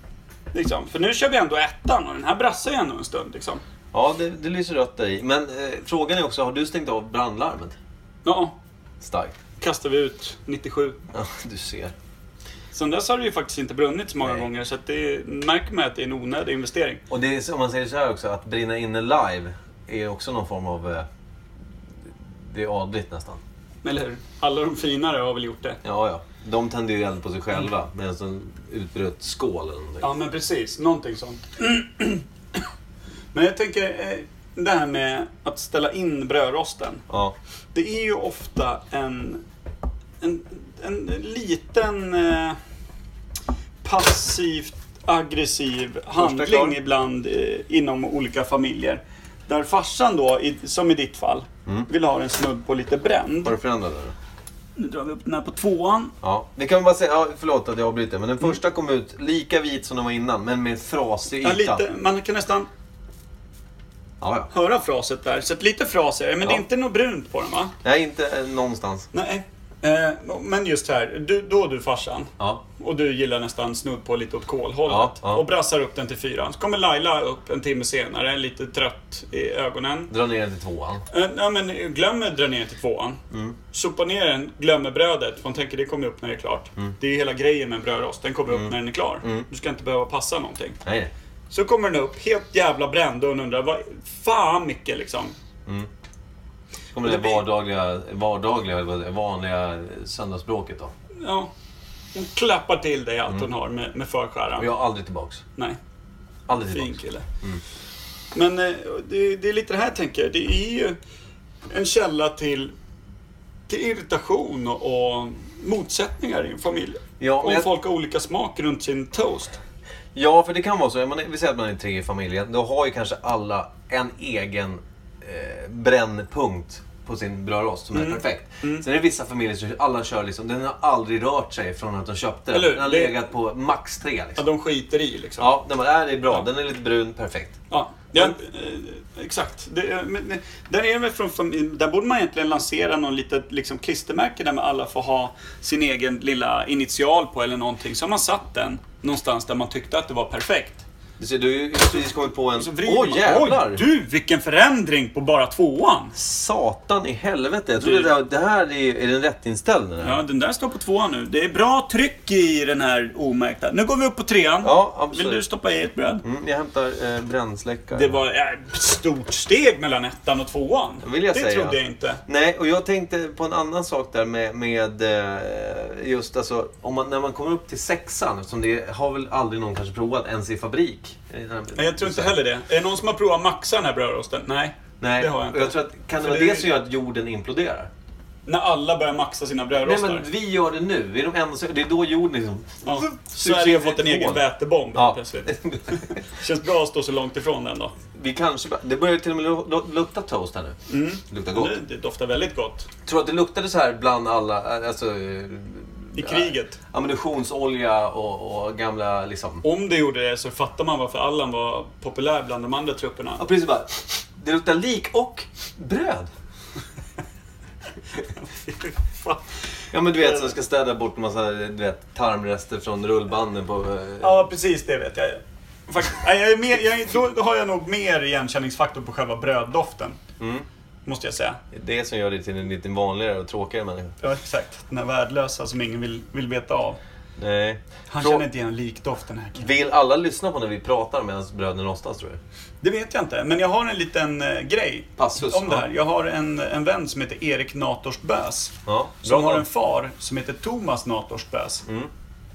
Liksom. För nu kör vi ändå ettan och den här brassar ju ändå en stund liksom. Ja, det, det lyser rött där i. Men eh, frågan är också, har du stängt av brandlarmet? Ja, Starkt. kastar vi ut 97. Ja, du ser. Sen dess har det ju faktiskt inte brunnit så många Nej. gånger så att det märker man att det är en onödig investering. Och det är, så- om man säger så här också, att brinna inne live är också någon form av... eh, Det är adligt nästan. Eller hur? Alla de finare har väl gjort det. Ja, ja. De tänder ju eld på sig själva medan de utbröt skål eller någonting. Ja men precis, någonting sånt. men jag tänker eh, det här med att ställa in brödrosten. Ja. Det är ju ofta en, en, en liten eh, passivt aggressiv handling klar. ibland eh, inom olika familjer. Där farsan då, i, som i ditt fall, vill ha en snudd på lite bränd. Har du förändrat det? då? Nu drar vi upp den här på tvåan. Ja, Mm. det kan man bara säga. Ja, förlåt att jag avbryter, men den första kom ut lika vit som den var innan, men med frasig yta. Ja, lite, man kan nästan Ja, ja. höra fraset där. Så att lite fras är det, men det är Ja. inte något brunt på den va? Nej, inte eh, någonstans. Nej. Eh, men just här, du, då du farsan. Ja. Och du gillar nästan snudd på lite åt kolhållet. Ja, ja. Och brassar upp den till fyran. Så kommer Laila upp en timme senare, lite trött i ögonen. Dra ner den till tvåan. Eh, nej, men glömmer dra ner till tvåan. Sopar ner den, glömmer brödet. För hon tänker det kommer upp när det är klart. Det är ju hela grejen med en brödrost. Den kommer upp när den är klar. Du ska inte behöva passa någonting. Nej, nej. Så kommer den upp helt jävla bränd och hon undrar vad fan Micke liksom. Så kommer Det det blir- vardagliga, vardagliga, eller vad det är, vanliga söndagsbråket då. Ja. Hon klappar till dig allt Mm. hon har med, med förskäran. Och jag är aldrig tillbaks. Nej, Aldrig fin tillbaks. kille. Men eh, det, det är lite det här tänker jag. Det är ju en källa till, till irritation och, och motsättningar i en familj. Ja, Om men jag- folk har olika smak runt sin toast. Ja, för det kan vara så. Man, är- vi säger att man är tre i familjen. Då har ju kanske alla en egen eh, brännpunkt på sin brödrost som Mm. är perfekt. Sen är det vissa familjer som alla kör liksom, den har aldrig rört sig från att de köpte den. Eller hur? Den har Det- legat på max tre Ja, liksom. de skiter i liksom. Ja, när man är det är bra. Den är lite brun, perfekt. Ja, ja eh, exakt. Det, eh, men, eh, där, är det väl från, fam- där borde man egentligen lansera någon litet liksom, klistermärke där man alla får ha sin egen lilla initial på eller någonting. Så har man satt den någonstans där man tyckte att det var perfekt. Du ser, du har ju precis kommit på en... Så Åh vrider man. jävlar! Oj, du vilken förändring på bara tvåan! Satan i helvete! Jag trodde det här, det här är, är den rätt inställd den här. Ja, den där står på tvåan nu. Det är bra tryck i den här omärkta. Nu går vi upp på trean. Ja, absolut. Vill du stoppa i ett bröd? Mm, jag hämtar eh, brännsläckare. Det var eh, ett stort steg mellan ettan och tvåan. vill jag det säga. trodde jag inte. Nej, och jag tänkte på en annan sak där med, med eh, just alltså, om man, när man kommer upp till sexan, som det har väl aldrig någon kanske provat ens i fabrik. Eh, Nej, jag tror inte heller det. Är det någon som har provat att maxa den här brödrosten? Nej, Nej, det har jag och inte. jag tror att kan det För vara det det, är ju- som gör att jorden imploderar? När alla börjar maxa sina Nej, brödrostar. men vi gör det nu. Vi är de enda som, det är då jorden liksom... ja. sugs Sverige har in i fått en ett egen hål. vätebomb Ja. plötsligt. Känns bra att stå så långt ifrån den då. Vi kanske... Det börjar ju till och med lu- lu- lukta toast här nu. Mm. Det luktar gott. Det, det doftar väldigt gott. Tror du att det luktade så här bland alla... eh, Alltså, eh, I kriget. ammunitionsolja och, och gamla liksom... Om det gjorde det så fattar man varför Allan var populär bland de andra trupperna. Ja, precis bara. Det luktar lik och bröd. Fan. Ja, men du vet, som ska städa bort en massa du vet, tarmrester från rullbanden på... eh, ja, precis det vet jag. Fakt, nej, jag är mer, jag är, då, då har jag nog mer igenkänningsfaktor på själva bröddoften. Mm. Måste jag säga. Det är det som gör dig till en lite vanligare och tråkigare människa. Ja, exakt. Den här värdelösa som ingen vill, vill veta av. Nej. Han Frå- känner inte igen likdoften här killen. Vill alla lyssna på när vi pratar med hans bröder någonstans tror du? Det vet jag inte, men jag har en liten eh, grej Passus, om det ja. här. Jag har en, en vän som heter Erik Nators Bös. Ja, Som bra Mm. har val. en far som heter Thomas Nators Bös.